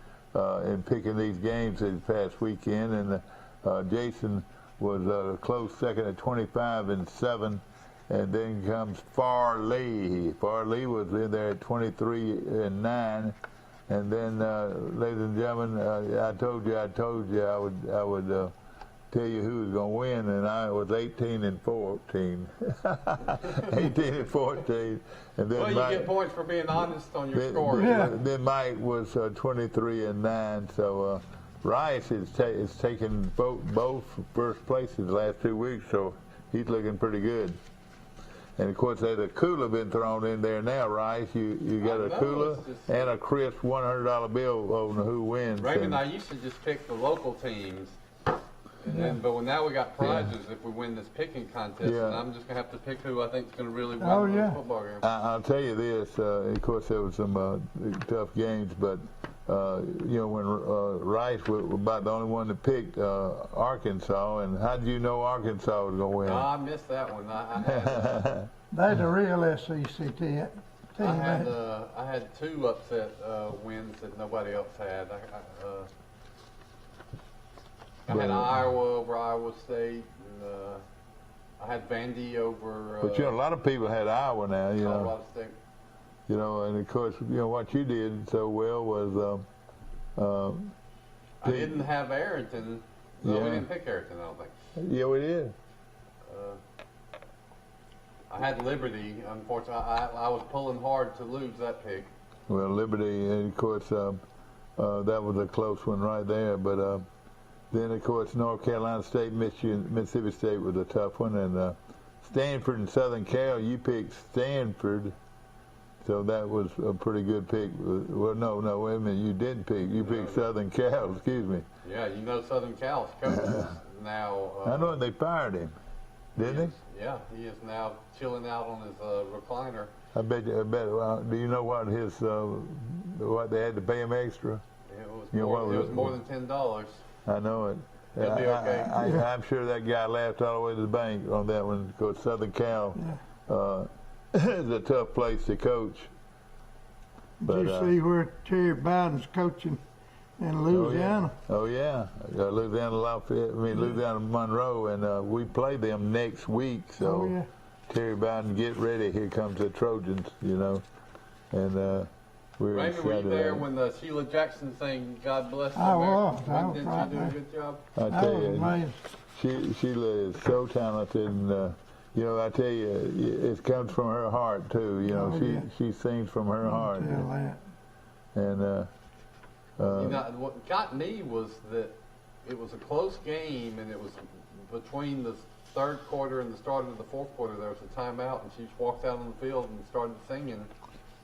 uh, in picking these games this past weekend, and uh, Jason was uh, close second at 25 and seven. And then comes Farley. Farley was in there at 23 and 9. And then, uh, ladies and gentlemen, uh, I told you, I told you, I would, I would uh, tell you who was going to win, and I was 18 and 14. 18 and 14. And then Well, you Mike, get points for being honest on your then, score. then- then Mike was uh, 23 and 9. So uh, Rice is, ta- is taking both, both first places the last two weeks, so he's looking pretty good. And of course, there's a cooler been thrown in there now, Rice. You you got I a know, cooler it's just- and a crisp one hundred dollar bill on who wins. Raymond and- and I used to just pick the local teams. And then, but now we got prizes if we win this picking contest, Yeah. and I'm just gonna have to pick who I think's gonna really win Oh, this yeah. football game. I, I'll tell you this. Uh, of course, there was some uh, tough games, but uh, you know when uh, Rice was about the only one to pick uh, Arkansas, and how did you know Arkansas was going to win? Oh, I missed that one. I, I had, They're the real SEC team. I had, ain't uh, I had two upset uh, wins that nobody else had. I, I, uh, I had Well- Iowa over Iowa State, and uh, I had Vandy over. Uh, but you know, a lot of people had Iowa now. You know, Colorado State. you know, and of course, you know what you did so well was. Uh, uh, I Did- didn't have Arrington. No, Yeah. we didn't pick Arrington. I don't think. yeah, we did. I had Liberty. Unfortunately, I, I I was pulling hard to lose that pick. Well, Liberty, and of course, um, uh, that was a close one right there. But uh, then, of course, North Carolina State, Michigan, Mississippi State was a tough one, and uh, Stanford and Southern Cal. You picked Stanford, so that was a pretty good pick. Well, no, no, wait a minute, you didn't pick. You picked Southern Cal. Excuse me. Yeah, you know Southern Cal's coach is now. Uh, I know they fired him, didn't he they? is- Yeah, he is now chilling out on his uh, recliner. I bet. You, I bet. Well, do you know what his uh, what they had to pay him extra? It was Yeah, more, well, it was uh, more than ten dollars. I know it. He'll be okay. I, I, am sure that guy laughed all the way to the bank on that one because Southern Cal uh, is a tough place to coach. Did But, you uh, see where Terry Biden's coaching in Louisiana? Oh yeah, uh, Louisiana Lafayette. I mean Louisiana Monroe, and uh, we play them next week. So Oh, yeah. Terry Biden, get ready. Here comes the Trojans. You know, and uh, we're Raymond, were you excited there about it. when the Sheila Jackson thing? God bless I America. was. I was Didn't right she do a there. good job? I That tell was you, amazing. She, Sheila is so talented, and uh, you know, I tell you, it- it comes from her heart too. You know, Oh, she yeah. she sings from her heart, Tell that. and uh, you know, what got me was that it was a close game, and it was between the third quarter and the start of the fourth quarter. There was a timeout, and she just walked out on the field and started singing.